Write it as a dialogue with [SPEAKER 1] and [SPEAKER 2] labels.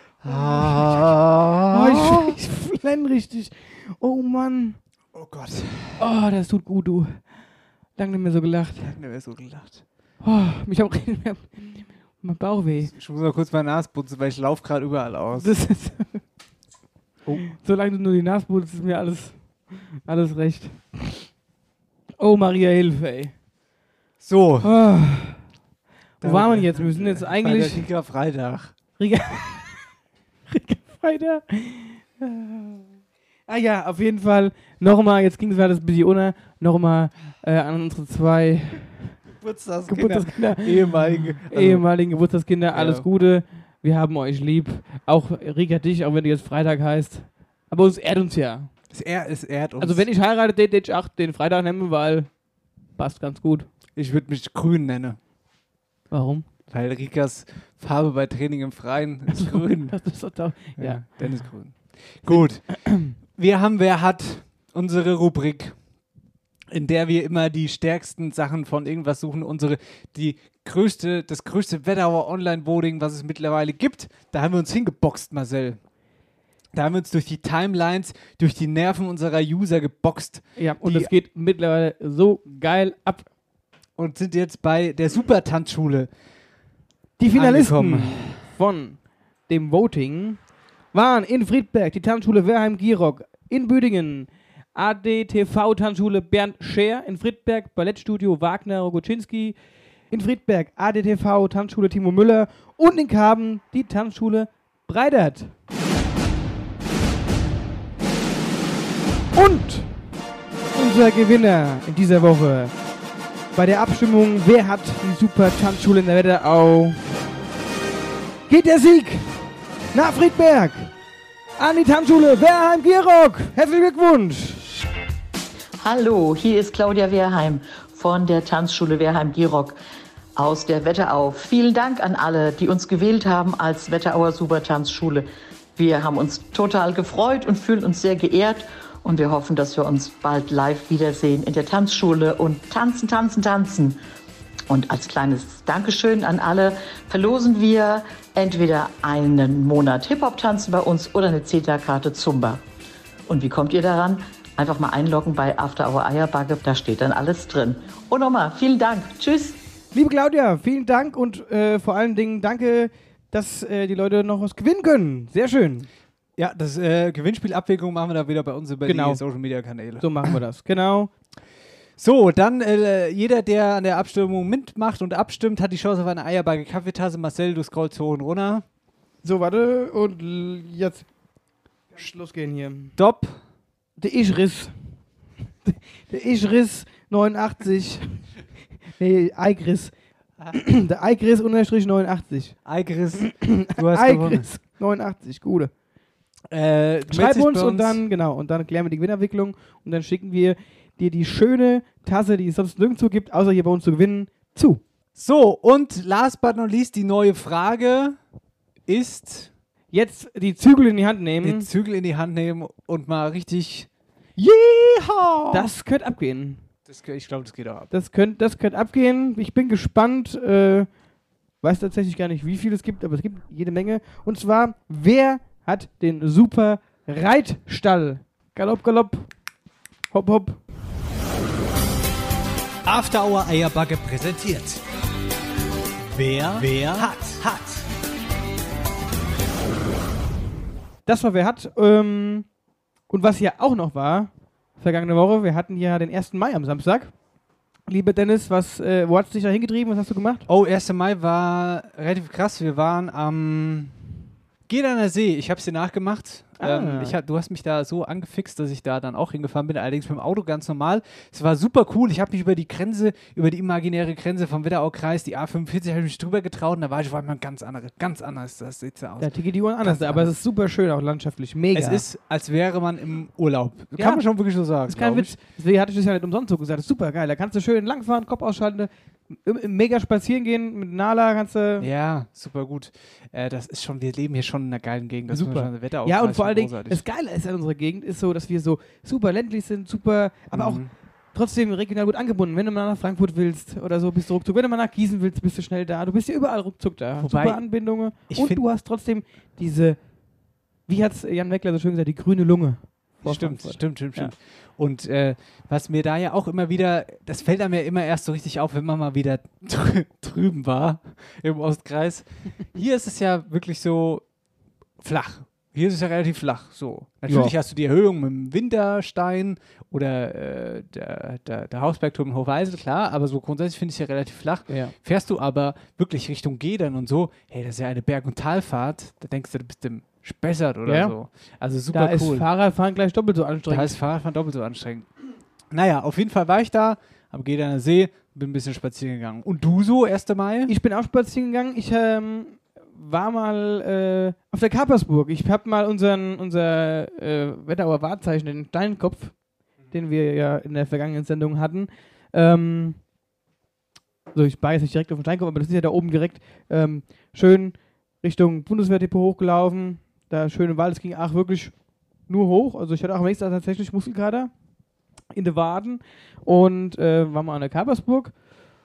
[SPEAKER 1] Oh, ich, ich flenn richtig. Oh Mann.
[SPEAKER 2] Oh Gott.
[SPEAKER 1] Oh, das tut gut, du. Lang nicht mehr so gelacht.
[SPEAKER 2] Lang nicht mehr so gelacht.
[SPEAKER 1] Oh, mich auch mein Bauch weh.
[SPEAKER 2] Ich muss mal kurz meine Nase putzen, weil ich laufe gerade überall aus.
[SPEAKER 1] Das ist oh. Solange du nur die Nase putzt, ist mir alles, alles recht. Oh, Maria, Hilfe, ey.
[SPEAKER 2] So.
[SPEAKER 1] Oh. Wo waren wir jetzt? Wir sind jetzt eigentlich.
[SPEAKER 2] Bei Riga Freitag.
[SPEAKER 1] Riga, Riga Freitag. Ah ja, auf jeden Fall nochmal, jetzt ging es alles ein bisschen unter, nochmal äh, an unsere zwei
[SPEAKER 2] Geburtstagskinder.
[SPEAKER 1] Geburtstagskinder.
[SPEAKER 2] Ehemalige. Also,
[SPEAKER 1] ehemaligen Geburtstagskinder, alles
[SPEAKER 2] Ja.
[SPEAKER 1] Gute. Wir haben euch lieb. Auch Rika dich, auch wenn du jetzt Freitag heißt. Aber es ehrt uns ja.
[SPEAKER 2] Es, ehr, es ehrt uns.
[SPEAKER 1] Also wenn ich heirate, den ich auch den Freitag nehme, weil passt ganz gut.
[SPEAKER 2] Ich würde mich grün nennen.
[SPEAKER 1] Warum?
[SPEAKER 2] Weil Rikas Farbe bei Training im Freien ist grün.
[SPEAKER 1] Das ist doch, ja.
[SPEAKER 2] ja, dann ist grün. Gut. Wir haben Wer hat unsere Rubrik, in der wir immer die stärksten Sachen von irgendwas suchen. Unsere, die größte, das größte Wetterauer Online-Voting, was es mittlerweile gibt. Da haben wir uns hingeboxt, Marcel. Da haben wir uns durch die Timelines, durch die Nerven unserer User geboxt.
[SPEAKER 1] Ja, und es geht mittlerweile so geil ab.
[SPEAKER 2] Und sind jetzt bei der Super-Tanzschule.
[SPEAKER 1] Die Finalisten
[SPEAKER 2] Angekommen.
[SPEAKER 1] von dem Voting waren in Friedberg die Tanzschule Werheim-Gierock, in Büdingen ADTV-Tanzschule Bernd Scher, in Friedberg Ballettstudio Wagner Rogoczynski, in Friedberg ADTV Tanzschule Timo Müller und in Karben die Tanzschule Breidert. Und unser Gewinner in dieser Woche bei der Abstimmung, wer hat die super Tanzschule in der Wetterau, geht der Sieg nach Friedberg an die Tanzschule Werheim-Gierock. Herzlichen Glückwunsch!
[SPEAKER 3] Hallo, hier ist Claudia Wehrheim von der Tanzschule Wehrheim-Gierock aus der Wetterau. Vielen Dank an alle, die uns gewählt haben als Wetterauer Supertanzschule. Wir haben uns total gefreut und fühlen uns sehr geehrt und wir hoffen, dass wir uns bald live wiedersehen in der Tanzschule und tanzen, tanzen, tanzen. Und als kleines Dankeschön an alle verlosen wir entweder einen Monat Hip-Hop-Tanzen bei uns oder eine CETA-Karte Zumba. Und wie kommt ihr daran? Einfach mal einloggen bei After Hour Eierbacke, da steht dann alles drin. Und nochmal, vielen Dank. Tschüss.
[SPEAKER 1] Liebe Claudia, vielen Dank und äh, vor allen Dingen danke, dass äh, die Leute noch was gewinnen können. Sehr schön.
[SPEAKER 2] Ja, das äh, Gewinnspielabwägung machen wir da wieder bei uns über
[SPEAKER 1] Genau.
[SPEAKER 2] die Social Media Kanäle.
[SPEAKER 1] So machen wir das. Genau.
[SPEAKER 2] So, dann äh, jeder, der an der Abstimmung mitmacht und abstimmt, hat die Chance auf eine Eierbacke Kaffeetasse. Marcel, du scrollst hoch und runter.
[SPEAKER 1] So, warte und jetzt losgehen hier.
[SPEAKER 2] Stopp.
[SPEAKER 1] Der Ischriss. Der Ischriss 89. Nee, Eigris. Der Eigris unterstrich 89.
[SPEAKER 2] Eigris, du hast gewonnen.
[SPEAKER 1] Eigris 89, gute.
[SPEAKER 2] Äh,
[SPEAKER 1] Schreib uns
[SPEAKER 2] bei
[SPEAKER 1] und dann, genau, und dann klären wir die Gewinnabwicklung und dann schicken wir dir die schöne Tasse, die es sonst nirgendwo gibt, außer hier bei uns zu gewinnen, zu.
[SPEAKER 2] So, und last but not least, die neue Frage ist.
[SPEAKER 1] Jetzt die Zügel in die Hand nehmen.
[SPEAKER 2] Die Zügel in die Hand nehmen und mal richtig. Yeehaw!
[SPEAKER 1] Das könnte abgehen.
[SPEAKER 2] Das, ich glaube, das geht auch ab.
[SPEAKER 1] Das könnte das könnt abgehen. Ich bin gespannt. Äh, weiß tatsächlich gar nicht, wie viel es gibt, aber es gibt jede Menge. Und zwar, wer hat den super Reitstall? Galopp, galopp. Hopp, hopp.
[SPEAKER 4] After Hour Eierbacke präsentiert. Wer, wer hat, hat.
[SPEAKER 1] Das war wer hat. Ähm, und was hier auch noch war, vergangene Woche, wir hatten ja den 1. Mai am Samstag. Lieber Dennis, was, äh, wo hast du dich da hingetrieben? Was hast du gemacht?
[SPEAKER 2] Oh, 1. Mai war relativ krass. Wir waren am Geht an der See. Ich habe es dir nachgemacht.
[SPEAKER 1] Ah.
[SPEAKER 2] Ähm, ich du hast mich da so angefixt, dass ich da dann auch hingefahren bin. Allerdings mit dem Auto ganz normal. Es war super cool. Ich habe mich über die Grenze, über die imaginäre Grenze vom Wetterau-Kreis, die A45, habe ich mich drüber getraut. Und da war ich auf einmal ganz anderes, ganz anders. Das sieht ja aus.
[SPEAKER 1] Da tickt die Uhren anders, aber es ist super schön, auch landschaftlich. Mega.
[SPEAKER 2] Es ist, als wäre man im Urlaub. Kann
[SPEAKER 1] Ja.
[SPEAKER 2] man schon wirklich so sagen.
[SPEAKER 1] Das ist kein Witz. Deswegen hatte ich das ja nicht umsonst so gesagt. Das ist super geil. Da kannst du schön langfahren, Kopf ausschalten, mega spazieren gehen mit Nala kannst du.
[SPEAKER 2] Ja, super gut. Äh, das ist schon, wir leben hier schon in einer geilen Gegend. Das
[SPEAKER 1] super.
[SPEAKER 2] schon- Wetter
[SPEAKER 1] ja, und vor allen Dingen, das Geile ist an unserer Gegend, ist so, dass wir so super ländlich sind, super, aber auch
[SPEAKER 2] Mhm.
[SPEAKER 1] trotzdem regional gut angebunden. Wenn du mal nach Frankfurt willst oder so, bist du ruckzuck. Wenn du mal nach Gießen willst, bist du schnell da. Du bist ja überall ruckzuck da.
[SPEAKER 2] Wobei,
[SPEAKER 1] super Anbindungen. Und du hast trotzdem diese, wie hat es Jan Weckler so schön gesagt, die grüne Lunge. Vor
[SPEAKER 2] Stimmt,
[SPEAKER 1] Frankfurt.
[SPEAKER 2] stimmt, stimmt,
[SPEAKER 1] Ja.
[SPEAKER 2] stimmt. Und äh, was mir da ja auch immer wieder, das fällt einem ja immer erst so richtig auf, wenn man mal wieder drü drüben war im Ostkreis. Hier ist es ja wirklich so flach. Hier ist es ja relativ flach. So. Natürlich
[SPEAKER 1] Ja.
[SPEAKER 2] hast du die Erhöhung mit dem Winterstein oder äh, der, der, der Hausbergturm in Hochweisel, klar, aber so grundsätzlich finde ich es ja relativ flach.
[SPEAKER 1] Ja.
[SPEAKER 2] Fährst du aber wirklich Richtung Gedern und so, hey, das ist ja eine Berg- und Talfahrt, da denkst du, du bist im Spessart oder
[SPEAKER 1] Ja.
[SPEAKER 2] so. Also super
[SPEAKER 1] Da
[SPEAKER 2] cool.
[SPEAKER 1] ist Fahrradfahren gleich doppelt so anstrengend.
[SPEAKER 2] Da ist Fahrradfahren doppelt so anstrengend. Naja, auf jeden Fall war ich da, am Gederner See, bin ein bisschen spazieren gegangen. Und du so, 1. Mai?
[SPEAKER 1] Ich bin auch spazieren gegangen. Ich ähm, war mal äh, auf der Kapersburg. Ich habe mal unseren, unser äh, Wetterauer Wahrzeichen, den Steinkopf, den wir ja in der vergangenen Sendung hatten. Ähm, so, ich war jetzt nicht direkt auf den Steinkopf, aber das ist ja da oben direkt ähm, schön Richtung Bundeswehrdepot hochgelaufen. Da schön im Wald, es ging auch wirklich nur hoch. Also ich hatte auch am nächsten Tag tatsächlich Muskelkater in den Waden und äh, war mal an der Kapersburg